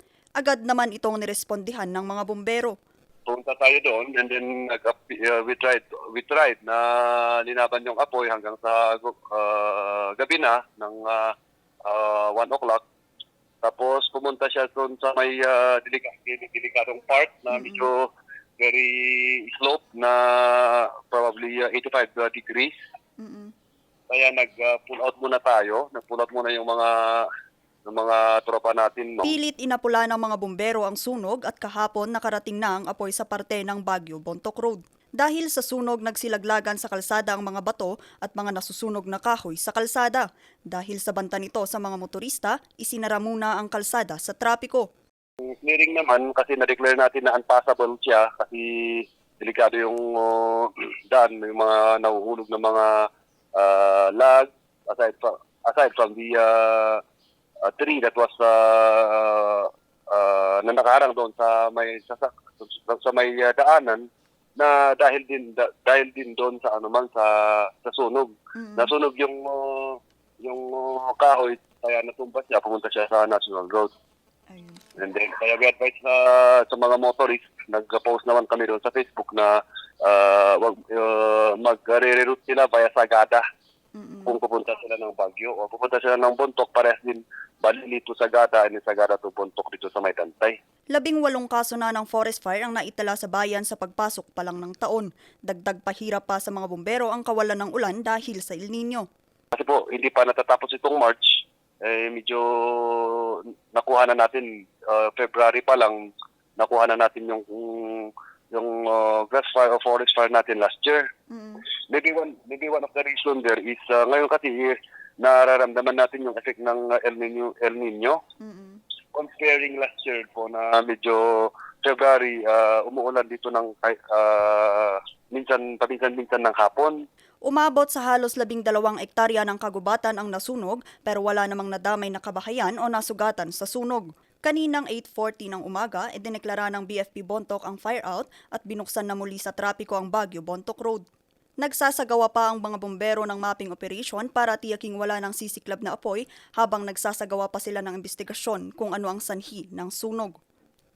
Agad naman itong nirespondihan ng mga bumbero. punta tayo doon and then uh, we tried we tried na linaban yung apoy hanggang sa uh, gabi na ng uh, uh, 1 o'clock tapos pumunta siya doon sa may uh, delicate, delikadong part na medyo very slope na probably uh, 85 degrees Mm-mm. Kaya nag uh, out muna tayo nag-pull out muna yung mga ng mga tropa natin no? Pilit inapula ng mga bumbero ang sunog at kahapon nakarating na ang apoy sa parte ng Baguio Bontoc Road. Dahil sa sunog nagsilaglagan sa kalsada ang mga bato at mga nasusunog na kahoy sa kalsada. Dahil sa banta nito sa mga motorista, isinara muna ang kalsada sa trapiko. clearing naman kasi na-declare natin na unpassable siya kasi delikado yung uh, daan, yung mga nahuhulog ng mga uh, lag aside from, aside from the uh, uh, tree that was uh, uh, na nakaharang doon sa may sa, sa, sa may uh, daanan na dahil din da, dahil din doon sa ano man sa sa sunog. Mm. Nasunog yung uh, yung uh, kahoy kaya natumba siya pumunta siya sa National Road. Ayun. And then, kaya we advise sa, sa mga motorist, nag-post naman kami doon sa Facebook na uh, uh, mag-re-route sila via Sagada Mm-mm. kung pupunta sila ng Baguio o pupunta sila ng Bontoc, parehas din Balili to Sagada and then Sagada to Bontoc dito sa Maytantay. Labing walong kaso na ng forest fire ang naitala sa bayan sa pagpasok pa lang ng taon. Dagdag pahirap pa sa mga bumbero ang kawalan ng ulan dahil sa El Nino. Kasi po, hindi pa natatapos itong March, eh, medyo nakuha na natin, uh, February pa lang, nakuha na natin yung yung uh, grass fire or forest fire natin last year. Mm. maybe one maybe one of the reason there is uh, ngayon kasi eh, nararamdaman natin yung effect ng uh, El Nino El Nino Mm-mm. comparing last year po na medyo February uh, umuulan dito ng uh, minsan paminsan-minsan ng hapon Umabot sa halos labing dalawang ektarya ng kagubatan ang nasunog pero wala namang nadamay na kabahayan o nasugatan sa sunog. Kaninang 8.40 ng umaga, idineklara ng BFP Bontoc ang fire out at binuksan na muli sa trapiko ang Baguio Bontoc Road. Nagsasagawa pa ang mga bombero ng mapping operation para tiyaking wala ng sisiklab na apoy habang nagsasagawa pa sila ng investigasyon kung ano ang sanhi ng sunog.